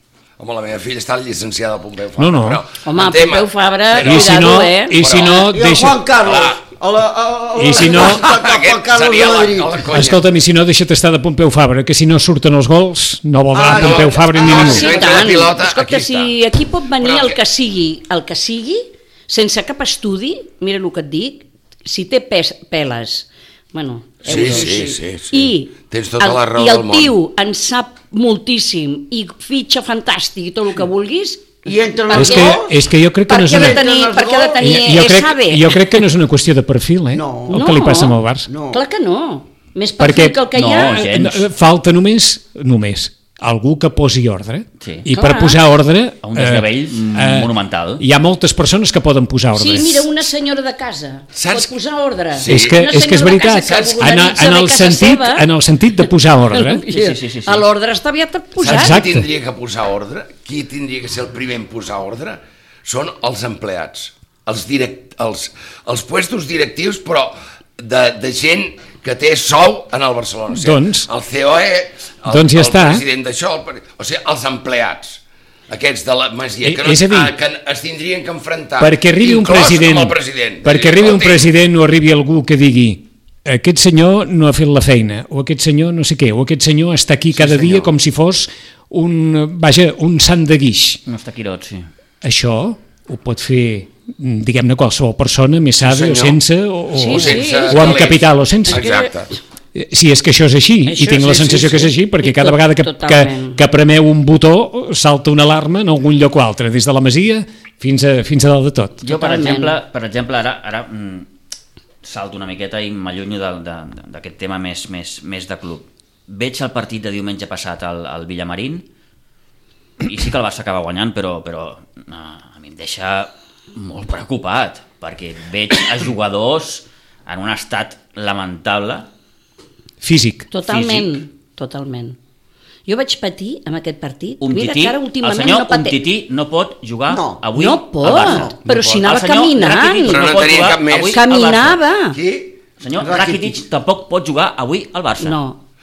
Home, la meva filla està llicenciada a Pompeu Fabra. No, no. Però, Home, el tema- Pompeu Fabra, Però- I si no, Cuidado, eh? i si no, I el deixa... Juan Carlos. Clar. A la, a, a, a I si no- Juan Carlos de seria la- Madrid. la conya. Escolta'm, i si no, deixa't estar de Pompeu Fabra, que si no surten els gols, no valdrà Ah, no. Pompeu Fabra ni Ah, ningú. si Sí, no i entra la tant. pilota, Escolta, aquí aquí si està. aquí pot venir Però el que- que sigui, el que sigui, sense cap estudi, mira el que et dic, si té pes, peles, bueno, Sí, sí, sí, sí. I, Tens tota el, la raó i el del món. tio en sap moltíssim i fitxa fantàstic i tot el que vulguis, I entren Per els És que, gols. és que jo crec que per no és què ha una... de tenir, per què ha de tenir, Jo, jo, eh, crec, sabe? jo crec que no és una qüestió de perfil, eh? No. El que li passa amb el Barça. Eh, No. Clar que no. Més perfil que el que hi ha... no, gens. no, falta només només algú que posi ordre Sí. i Clar. per posar ordre eh, A un desgavell monumental. hi ha moltes persones que poden posar ordre Sí, mira, una senyora de casa. Saps- Pot posar ordre. Sí. és que, Una és, que és senyora de veritat casa que en, organitza en, bé el casa sentit, seva. en el sentit eh? de posar ordre Sí, sí, sí, sí, sí. A l'ordre està aviat posat. Saps Exacte. qui tindria que posar ordre? Qui tindria que ser el primer en posar ordre? Són els empleats, els, direct, els, els puestos directius, però de, de gent que té sou en el Barcelona. O sigui, Doncs- el COE, el, Doncs ja el està. president d'això, el pre- o sigui, els empleats aquests de la Masia, I- que, no, Eh, és a dir, ah, que es tindrien que enfrontar, perquè arribi un inclòs president, amb el president. perquè arribi un Escolti, president o arribi algú que digui aquest senyor no ha fet la feina, o aquest senyor no sé què, o aquest senyor està aquí cada dia senyor. com si fos un, vaja, un sant de guix. No està quirot, sí. Això ho pot fer mm, diguem-ne qualsevol persona, més savi o senyor. sense o, o, Sí, o sí. sense o amb calés. capital o sense. Exacte. Eh, si és que això és així, Això i tinc sí, la sí, sensació sí. que és així, perquè I cada tot- vegada que, que, totalment. que premeu un botó salta una alarma en algun lloc o altre, des de la masia fins a, fins a dalt de tot. Jo, per Totalment. exemple, per exemple ara, ara mm, salto una miqueta i m'allunyo del- de- d'aquest tema més, més, més de club. Veig el partit de diumenge passat al, al Villamarín i sí que el Barça acaba guanyant, però, però eh, a mi em deixa molt preocupat, perquè veig a jugadors en un estat lamentable. Físic. Totalment, totalment. Jo vaig patir amb aquest partit. Un Mira tití, que ara el últimament senyor no paté. Umtiti no pot jugar No, avui no al pot, Barça. però si anava El senyor caminant. Rakitic Però no pot tenia jugar cap més. avui al Barça. Caminava. Qui? Senyor Rakitic. Rakitic tampoc pot jugar avui al Barça. No.